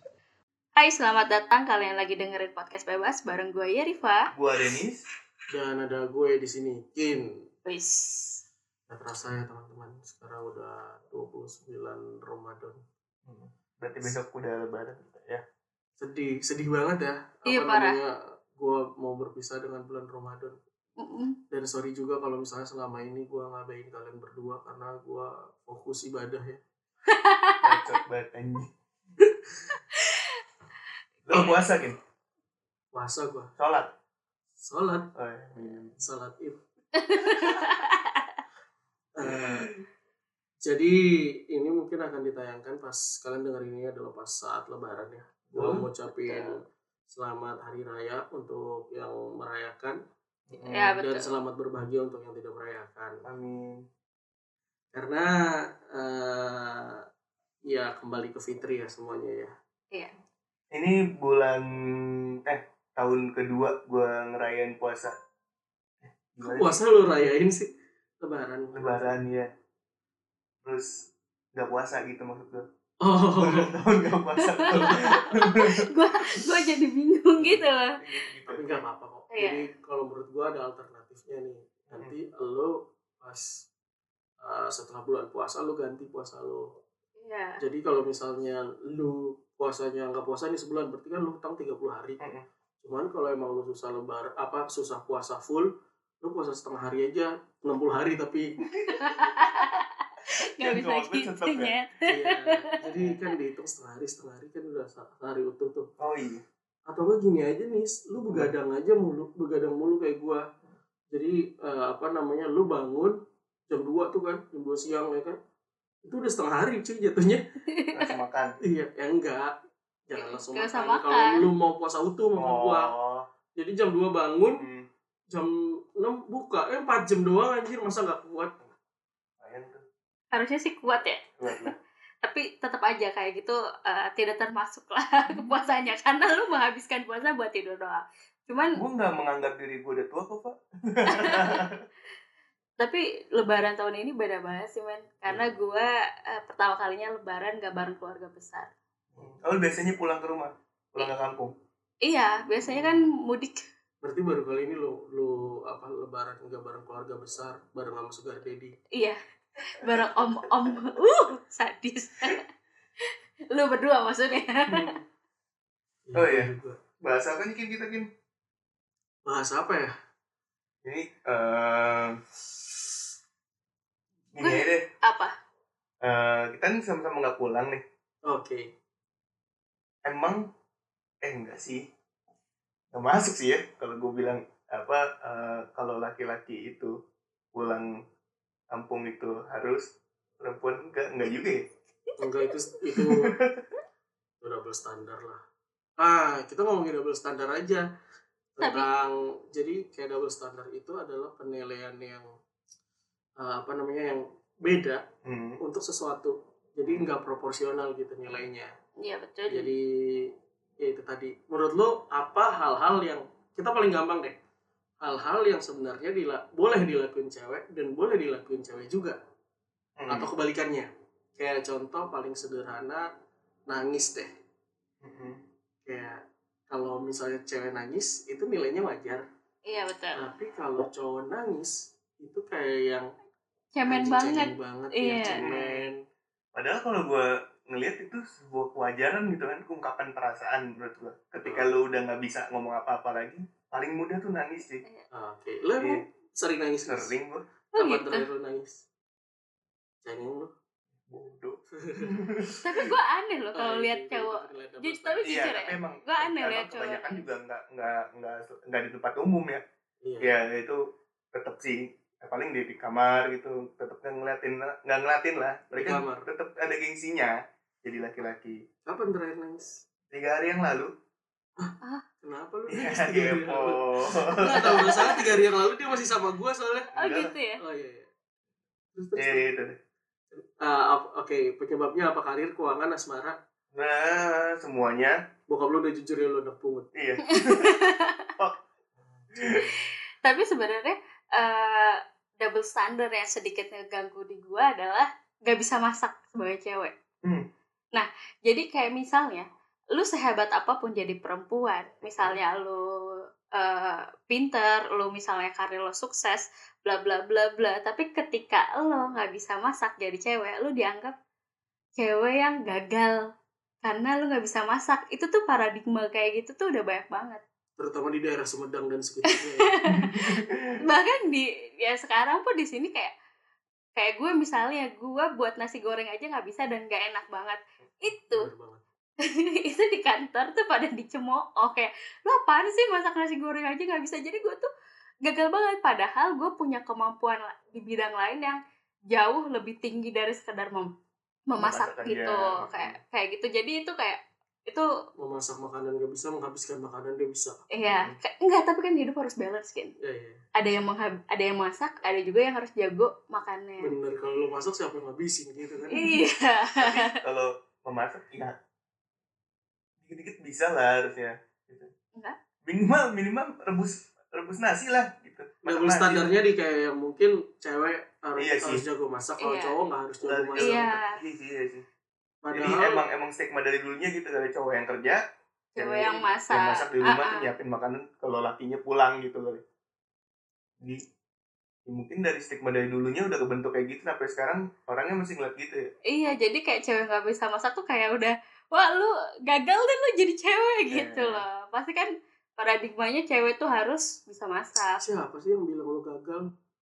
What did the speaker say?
Hai, selamat datang kalian lagi dengerin podcast bebas bareng ya, gue Yerifa. Gua Denis. dan ada gue di sini Kin Wis. nggak terasa ya teman-teman sekarang udah 29 Ramadan Berarti besok udah lebaran ya. sedih sedih banget ya Iya, parah. namanya gue mau berpisah dengan bulan Ramadan Mm-mm. dan sorry juga kalau misalnya selama ini gue ngabain kalian berdua karena gue fokus ibadah ya Cocok banget anjing. Lo puasa Kin? puasa gue Sholat? sholat Oh, iya. Hmm. sholat id Eh, jadi ini mungkin akan ditayangkan pas kalian denger ini adalah pas saat lebaran ya. Gua Hmm. mau ucapin selamat hari raya untuk yang merayakan Ya, dan betul. selamat berbahagia untuk yang tidak merayakan. Hmm. Amin. Karena eh, ya kembali ke fitri ya semuanya ya. Ini bulan eh tahun kedua gua ngerayain puasa. Eh, Kok gimana puasa lu rayain sih lebaran. sih? lebaran ya. Terus nggak puasa gitu maksud gua. Gua Oh. dua tahun nggak puasa. Gua gua jadi bingung gitu loh. tapi nggak apa-apa kok Iya. jadi kalau menurut gua ada alternatifnya nih nanti lo pas uh, setelah bulan puasa lo ganti puasa lo Iya. jadi kalau misalnya lo puasanya nggak puasa nih sebulan berarti kan lo utang 30 hari Mm-mm. cuman kalau emang lo susah lebar apa susah puasa full lo puasa setengah hari aja 60 hari tapi Gak bisa Jadwalnya gitu tetep ya. ya. iya. jadi kan dihitung setengah hari setengah hari kan udah sehari utuh tuh Oh iya. atau enggak gini aja nih lu begadang aja mulu begadang mulu kayak gua jadi eh, apa namanya lu bangun jam 2 tuh kan jam 2 siang ya kan itu udah setengah hari cuy jatuhnya Langsung makan. iya ya enggak jangan Nggak langsung usah makan makan. kalau lu mau puasa utuh makan Oh. gua jadi jam 2 bangun Hmm. jam 6 buka eh 4 jam doang anjir masa nggak kuat Lumayan tuh. Harusnya sih kuat ya. Buat lah. Tapi tetap aja kayak gitu eh, tidak termasuk lah puasanya karena lu menghabiskan puasa buat tidur doang. Cuman gue nggak menganggap diri gue udah tua kok pak tapi lebaran tahun ini beda banget sih men karena gua eh, pertama kalinya lebaran gak bareng keluarga besar. oh lu biasanya pulang ke rumah pulang ke kampung Iya, biasanya kan mudik. berarti baru kali ini lu lu apa lebaran enggak bareng keluarga besar bareng sama sugar daddy Iya, bareng om om. Uh, sadis. Lu berdua maksudnya. Oh, iya. gua juga. bahasa apa nih Kim, kita Kim? bahas apa ya jadi eh gini aja deh Apa? Eh, kita nih sama-sama nggak pulang nih oke emang eh enggak sih nggak masuk sih ya kalau gue bilang apa eh, kalau laki-laki itu pulang kampung itu harus perempuan enggak enggak juga ya enggak itu itu itu double standar lah ah kita ngomongin double standar aja tentang jadi kayak double standar itu adalah penilaian yang eh, apa namanya yang beda hmm. untuk sesuatu jadi nggak proporsional gitu nilainya Iya betul. jadi ya itu tadi menurut lo apa hal-hal yang kita paling gampang deh hal-hal yang sebenarnya dila- boleh dilakuin cewek dan boleh dilakuin cewek juga Hmm. atau kebalikannya kayak contoh paling sederhana nangis deh Hmm. kayak kalau misalnya cewek nangis itu nilainya wajar Iya betul. Ah, tapi kalau cowok nangis itu kayak yang Cemen anjing banget. cengeng banget Iya. ya cemen Padahal kalau gue ngelihat itu sebuah kewajaran gitu kan ungkapan perasaan menurut gue. Ketika lu udah nggak bisa ngomong apa-apa lagi, paling mudah tuh nangis sih. oke lo emang sering nangis Nis? Iya. Sering gue Oh, kapan gitu. terakhir lo nangis cengeng lo bodoh. Tapi gua aneh loh Oh, kalau iya, lihat cowok. Jadi, tapi Oh, Iya, jujur tapi ya. emang Gua aneh emang liat cowok. Oh, kebanyakan juga nggak nggak nggak nggak di tempat umum ya. iya Ya itu tetap sih Ya, paling di, di kamar gitu tetap nggak ngeliatin nggak ngeliatin lah mereka kamar. tetap ada gengsinya jadi laki-laki kapan terakhir nangis tiga hari yang lalu kenapa lo ya nangis Iya, tiga hari yang kepo lalu? nggak tahu nggak salah tiga hari yang lalu dia masih sama gue soalnya Oh gitu ya. oh iya iya Terus, terus, ya terus. itu deh. Ah, ap- oke penyebabnya apa karir keuangan asmara nah semuanya bokap lu udah jujur ya lu udah pungut Iya. Tapi sebenarnya eh double standar yang sedikit ngeganggu di gua adalah gak bisa masak sebagai cewek. Hmm. Nah, jadi kayak misalnya, lu sehebat apapun jadi perempuan, misalnya lu eh, pinter, lu misalnya karir lo sukses, bla bla bla bla, tapi ketika lo nggak bisa masak jadi cewek, lu dianggap cewek yang gagal karena lu nggak bisa masak. Itu tuh paradigma kayak gitu tuh udah banyak banget. terutama di daerah Sumedang dan sekitarnya. bahkan di ya sekarang pun di sini kayak kayak gue misalnya gue buat nasi goreng aja nggak bisa dan nggak enak banget itu Bener banget. itu di kantor tuh pada dicemooh kayak lu apaan sih masak nasi goreng aja nggak bisa jadi gue tuh gagal banget padahal gue punya kemampuan la- di bidang lain yang jauh lebih tinggi dari sekedar mem- memasak Memasak aja. gitu kayak kayak gitu jadi itu kayak itu Memasak makanan gak bisa, menghabiskan makanan dia bisa. ya kayak- enggak tapi kan hidup harus balance kan Ya, ya. ada yang menghab- ada yang masak, ada juga yang harus jago makannya. Bener, kalau lo masak siapa yang ngabisin gitu kan. Iya. kalau memasak ya dikit-dikit bisa lah harusnya gitu. Enggak. minimal minimal rebus rebus nasi lah gitu Masak Double nasi. standarnya di kayak yang mungkin cewek harus, Iya sih. harus jago masak, kalau Iya. cowok gak harus jago Iya. masak. iya. Iya sih, iya sih. jadi Padahal emang emang stigma dari dulunya gitu dari cowok yang kerja Cewek yang masak. yang masak di rumah tuh ya? Ah, ah. nyiapin makanan kalau lakinya pulang gitu loh jadi ya mungkin dari stigma dari dulunya udah kebentuk kayak gitu sampai sekarang orangnya masih ngeliat gitu ya Iya, jadi kayak cewek nggak bisa masak tuh kayak udah, wah lu gagal deh lu jadi cewek Iya. gitu loh. Pasti kan paradigmanya cewek tuh harus bisa masak. siapa sih yang bilang lo gagal?